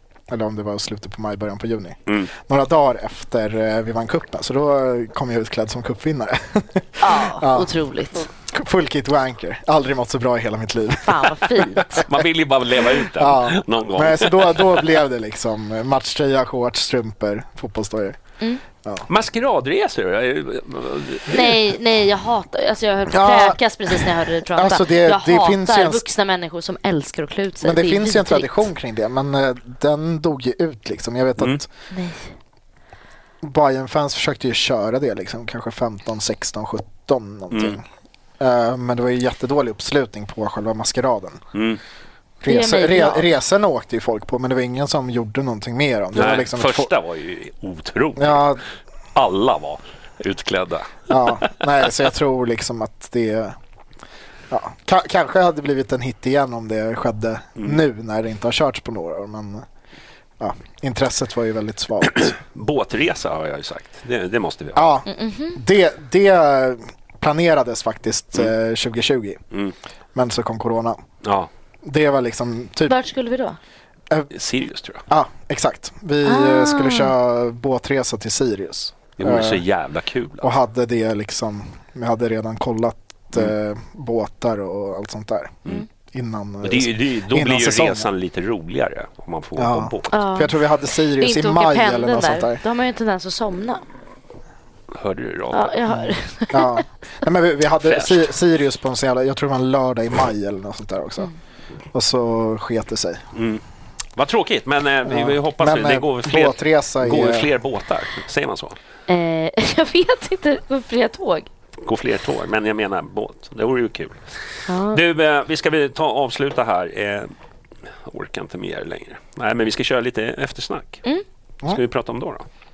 eller om det var slutet på maj, början på juni. Några dagar efter eh, vi vann cupen. Så då kom jag utklädd som cupvinnare. Ja, Ah, otroligt. Full kit wanker. Aldrig mått så bra i hela mitt liv. Fan vad fint. Man vill ju bara leva ut den Ja. någon gång. Men så då, då blev det liksom eh, matchtröja, shorts, strumpor, fotbollsdojor. Maskeradresor? eh, Nej, nej, jag hatar... Alltså jag höll på Ja. att kräkas precis när jag hörde dig prata. Alltså det- jag det hatar finns ju en- vuxna människor som älskar att klä ut sig. Men det, är finns ju en vidrigt. tradition kring det, men eh, den dog ju ut liksom. Jag Mm. vet att Nej. bayern fans försökte ju köra det liksom, kanske 15, 16, 17 någonting. Eh, men det var ju jättedålig uppslutning på själva maskeraden. Mm. Det gör Rese, mig re, glad. resorna åkte ju folk på, men det var ingen som gjorde någonting mer om det. var Nej, liksom första var ju otroligt. Ja, Alla var utklädda. Ja, nej, så jag tror liksom att det... Ja, ka- kanske hade blivit en hit igen om det skedde Mm. nu när det inte har körts på några år. Men ja, intresset var ju väldigt svagt. Båtresa har jag ju sagt. Det, det måste vi ha. Ja, Mhm. det, det planerades faktiskt eh, 2020, Mm. men så kom corona. Ja. Det var liksom typ... Vart skulle vi då? Sirius tror jag. Ja, exakt. Vi eh, skulle köra båtresa till Sirius. Det vore så Eh, jävla kul. Och Alltså. hade det liksom, vi hade redan kollat Mm. eh, båtar och allt sånt där. Innan. eh, Men Det, är ju- det, är- då innan blir ju säsongen. resan lite roligare om man får åka Ja. båt. Ja. eh, För jag tror vi hade Sirius i Inte åka maj eller pendeln något där. sånt där. Då har man ju en tendens att somna. Hörde du radion? Ja, jag hör. Ja. Nej, men vi, vi hade Fräscht. si, Sirius på en sån jävla, jag tror det var en lördag i maj eller något sånt där också. Mm. Och så sket det sig. Vad tråkigt, men eh, vi, vi Ja. hoppas Men, men, det eh, går väl fler, båtresa eh, går väl är- fler båtar. Säger man så? Eh, jag vet inte. Går fler tåg? Går fler tåg, men jag menar båt. Det vore ju kul. Du, eh, vi ska väl ta avsluta här. Eh, jag orkar inte mer längre. Nej, men vi ska köra lite eftersnack. Mm. Vad ska vi prata om då? då?